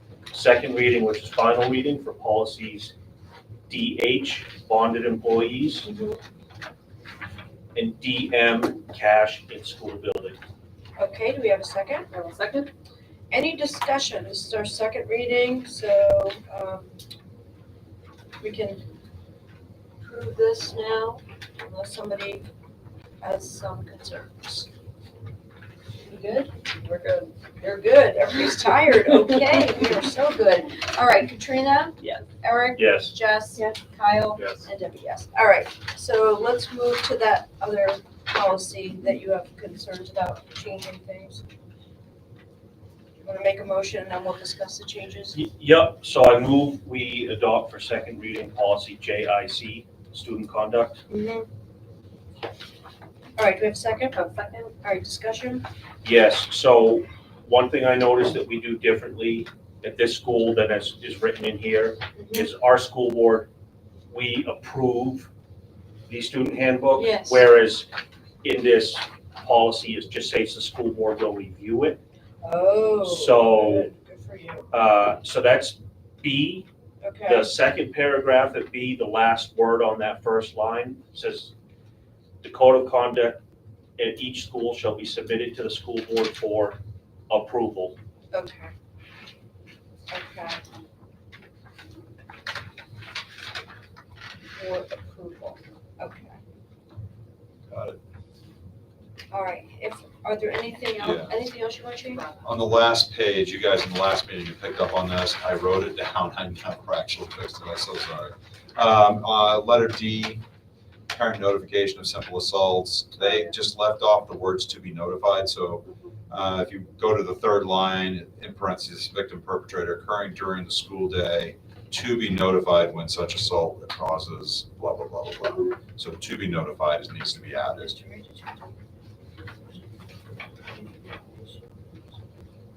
second reading, which is final reading for policies DH, bonded employees, and DM, cash in school building. Okay, do we have a second? I will second. Any discussion? This is our second reading, so um, we can approve this now unless somebody has some concerns. You good? We're good. You're good. Everybody's tired. Okay, we are so good. All right, Katrina? Yes. Eric? Yes. Jess? Yes. Kyle? Yes. And Debbie, yes. All right, so let's move to that other policy that you have concerns about changing things. You Want to make a motion and then we'll discuss the changes? Y- Yep, so I move we adopt for second reading policy JIC, student conduct. All right, do we have a second? I will second. All right, discussion? Yes, so one thing I noticed that we do differently at this school than is, is written in here is our school board, we approve the student handbook. Yes. Whereas in this policy, it just says the school board will review it. Oh. So- good, Good for you. Uh, So that's B, the Okay. second paragraph at B, the last word on that first line says, the code of conduct at each school shall be submitted to the school board for approval. Okay. Okay. For approval, okay. Got it. All right, if, are there anything else, anything else you want to change? On the last page, you guys in the last meeting, you picked up on this. I wrote it down. I never actually fixed it. I'm so sorry. Um, uh, letter D, parent notification of simple assaults. They just left off the words to be notified, so, uh, if you go to the third line, in parentheses, victim perpetrator occurring during the school day, to be notified when such assault causes blah, blah, blah, blah, blah. So to be notified is- needs to be added. Mr. Richards?